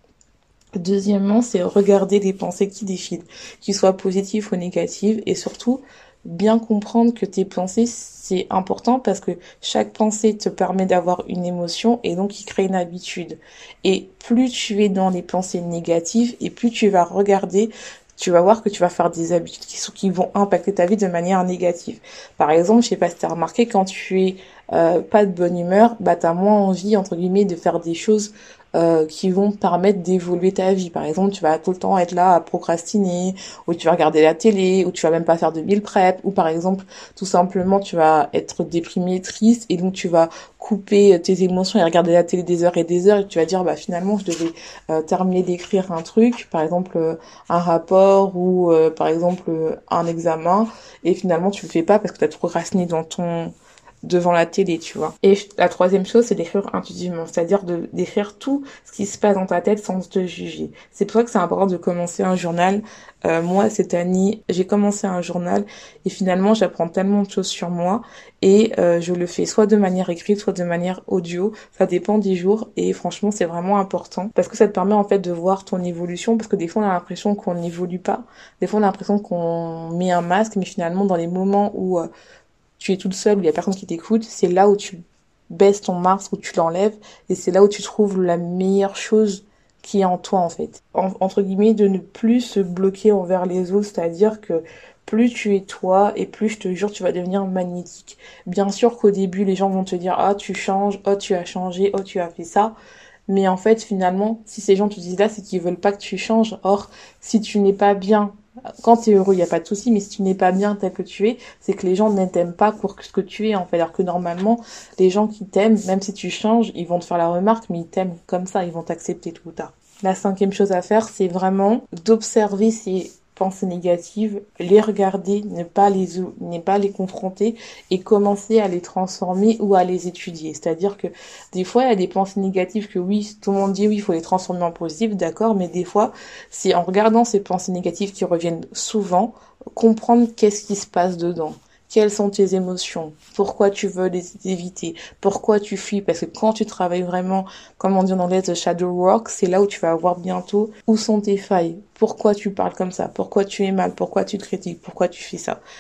Deuxièmement, c'est regarder les pensées qui défilent, qu'ils soient positives ou négatives, et surtout bien comprendre que tes pensées, c'est important parce que chaque pensée te permet d'avoir une émotion et donc il crée une habitude. Et plus tu es dans les pensées négatives et plus tu vas regarder tu vas voir que tu vas faire des habitudes qui, vont impacter ta vie de manière négative. Par exemple, je sais pas si tu as remarqué, quand tu es euh, pas de bonne humeur, bah tu as moins envie, entre guillemets, de faire des choses euh, qui vont permettre d'évoluer ta vie. Par exemple, tu vas tout le temps être là à procrastiner, ou tu vas regarder la télé, ou tu vas même pas faire de meal prep, ou par exemple, tout simplement, tu vas être déprimé, triste, et donc tu vas couper tes émotions et regarder la télé des heures et des heures, et tu vas dire, bah finalement, je devais euh, terminer d'écrire un truc, par exemple euh, un rapport ou par exemple un examen, et finalement tu le fais pas parce que tu as procrastiné dans ton devant la télé, tu vois. Et la troisième chose, c'est d'écrire intuitivement, c'est-à-dire de d'écrire tout ce qui se passe dans ta tête sans te juger. C'est pour ça que c'est important de commencer un journal. Euh, moi, cette année, j'ai commencé un journal et finalement, j'apprends tellement de choses sur moi et euh, je le fais soit de manière écrite, soit de manière audio. Ça dépend des jours et franchement, c'est vraiment important parce que ça te permet en fait de voir ton évolution parce que des fois, on a l'impression qu'on n'évolue pas. Des fois, on a l'impression qu'on met un masque, mais finalement, dans les moments où euh, tu es toute seule, où il y a personne qui t'écoute, c'est là où tu baisses ton masque, où tu l'enlèves, et c'est là où tu trouves la meilleure chose qui est en toi en fait. entre guillemets, de ne plus se bloquer envers les autres, c'est-à-dire que plus tu es toi et plus je te jure tu vas devenir magnétique. Bien sûr qu'au début les gens vont te dire ah tu changes, oh tu as changé, oh tu as fait ça. Mais en fait finalement si ces gens te disent là c'est qu'ils veulent pas que tu changes. Or si tu n'es pas bien quand tu es heureux, il n'y a pas de souci, mais si tu n'es pas bien tel que tu es, c'est que les gens ne t'aiment pas pour ce que tu es, en fait. Alors que normalement, les gens qui t'aiment, même si tu changes, ils vont te faire la remarque, mais ils t'aiment comme ça, ils vont t'accepter tout ou tard. La cinquième chose à faire, c'est vraiment d'observer ces pensées négatives, les regarder, ne pas les, ne pas les confronter et commencer à les transformer ou à les étudier. C'est-à-dire que des fois, il y a des pensées négatives que oui, tout le monde dit oui, il faut les transformer en positives, d'accord, mais des fois, c'est en regardant ces pensées négatives qui reviennent souvent, comprendre qu'est-ce qui se passe dedans. Quelles sont tes émotions? Pourquoi tu veux les éviter? Pourquoi tu fuis? Parce que quand tu travailles vraiment, comme on dit en anglais, the shadow work, c'est là où tu vas voir bientôt où sont tes failles. Pourquoi tu parles comme ça? Pourquoi tu es mal? Pourquoi tu critiques? Pourquoi tu fais ça?